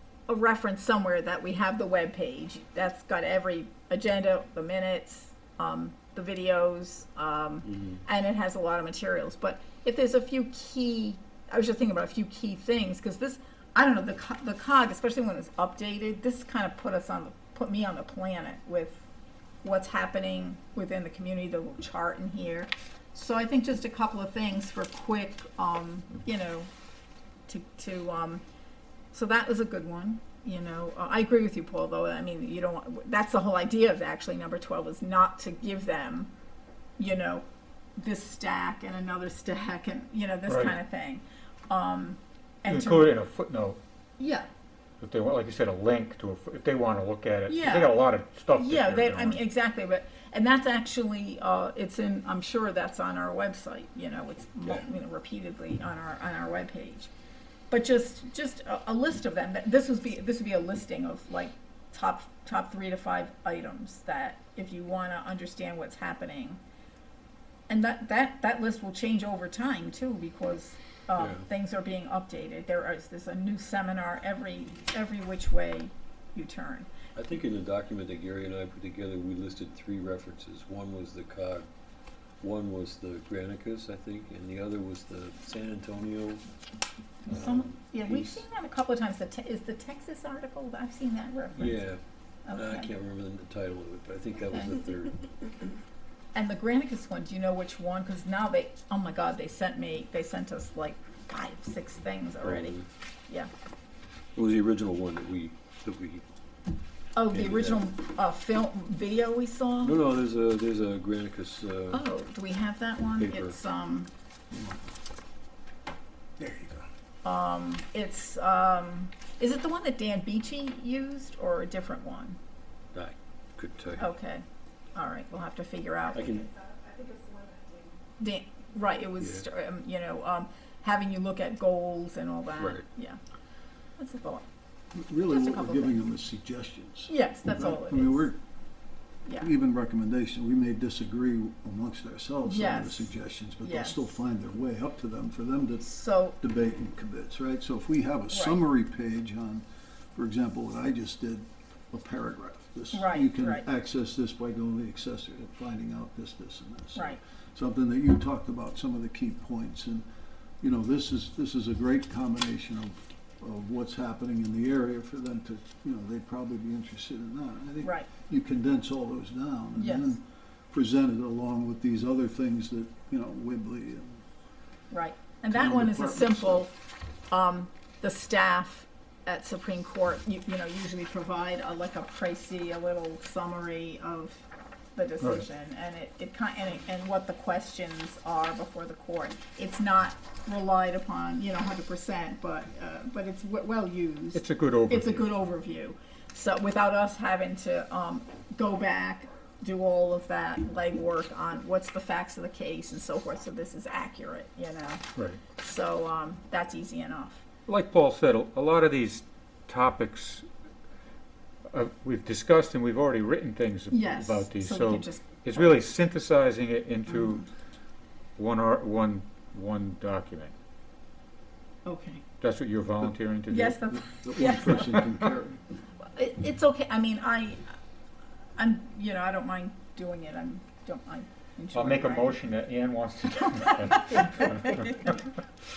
a reference somewhere that we have the web page that's got every agenda, the minutes, um, the videos, um, and it has a lot of materials. But if there's a few key, I was just thinking about a few key things because this, I don't know, the co- the cog, especially when it's updated, this kind of put us on the put me on the planet with what's happening within the community, the little chart in here. So I think just a couple of things for quick, um, you know, to, to, um, so that was a good one, you know. Uh, I agree with you, Paul, though. I mean, you don't, want- that's the whole idea of actually number twelve is not to give them, you know, this stack and another stack and, you know, this Right. kind of thing. Um, and to- Include it in a footnote, yeah, if they want, like you said, a link to, a fo- if they want to look at it. 'Cause Yeah. They got a lot of stuff that Yeah, they're that, I mean, doing. exactly, but, and that's actually, uh, it's in, I'm sure that's on our website, you know, it's, mul- Yeah. you know, repeatedly on our, on our webpage. But just, just a, a list of them, that, this would be, this would be a listing of like top, top three to five items that if you wanna understand what's happening. And that, that, that list will change over time too, because, um, Yeah. things are being updated, there is, there's a new seminar every, every which way you turn. I think in the document that Gary and I put together, we listed three references. One was the cog, one was the Granicus, I think, and the other was the San Antonio. Some, um, yeah, we've piece. seen that a couple of times, the, Te- is the Texas article, I've seen that reference. Yeah, uh, I Okay. can't remember the the title of it, but I think that was the third. And the Granicus one, do you know which one? Because now they, oh my God, they sent me, they sent us like five, six things already. Um, Yeah. It was the original one that we, that we, Oh, the Maybe original, uh, film, video we saw? no, no, there's a, there's a Granicus, uh, Oh, do we have that one? Paper. It's, um, There you go. um, it's, um, is it the one that Dan Beachy used or a different one? I could tell you. Okay, all right, we'll have to figure out. I can, Dan, right, it was, um, you know, um, having you look at goals and all that. Right. Yeah. That's a thought. Really, Just a what couple we're giving them is suggestions. Yes, that's Right? all it I mean, is. we're Yeah, even recommendations. We may disagree amongst ourselves on the Yes. suggestions, but they'll Yes. still find their way up to them for them to so, debate and commit, right? So if we have a summary page on, for example, what I just did, a paragraph. This, Right, you can right. access this by going to the accessory and finding out this, this, and this. right, Something that you talked about, some of the key points, and you know, this is this is a great combination of of what's happening in the area for them to, you know, they'd probably be interested in that. I think right, you condense all those down and Yes. then present it along with these other things that you know, Wibley and right. And that Town one is a departments. simple, um, the staff at Supreme Court, you, you know, usually provide a, like a pricey, a little summary of the decision and it, it kind, and, it- and what the questions are before the court. It's not relied upon, you know, hundred percent, but, uh, but it's w- well used. It's a good overview. it's a good overview. So without us having to um, go back, do all of that legwork on what's the facts of the case and so forth, so this is accurate, you know? Right. So um, that's easy enough. Like Paul said, a a lot of these topics, uh, we've discussed and we've already written things ab- Yes. about these, So we so could just, it's really synthesizing it into one ar one, one document. okay. That's what you're volunteering to do? Yes, that's, that one Yes. person can carry. it, it's okay, I mean, I, I'm, you know, I don't mind doing it, I'm, don't, I enjoy I'll make a writing. motion that Ann wants to do.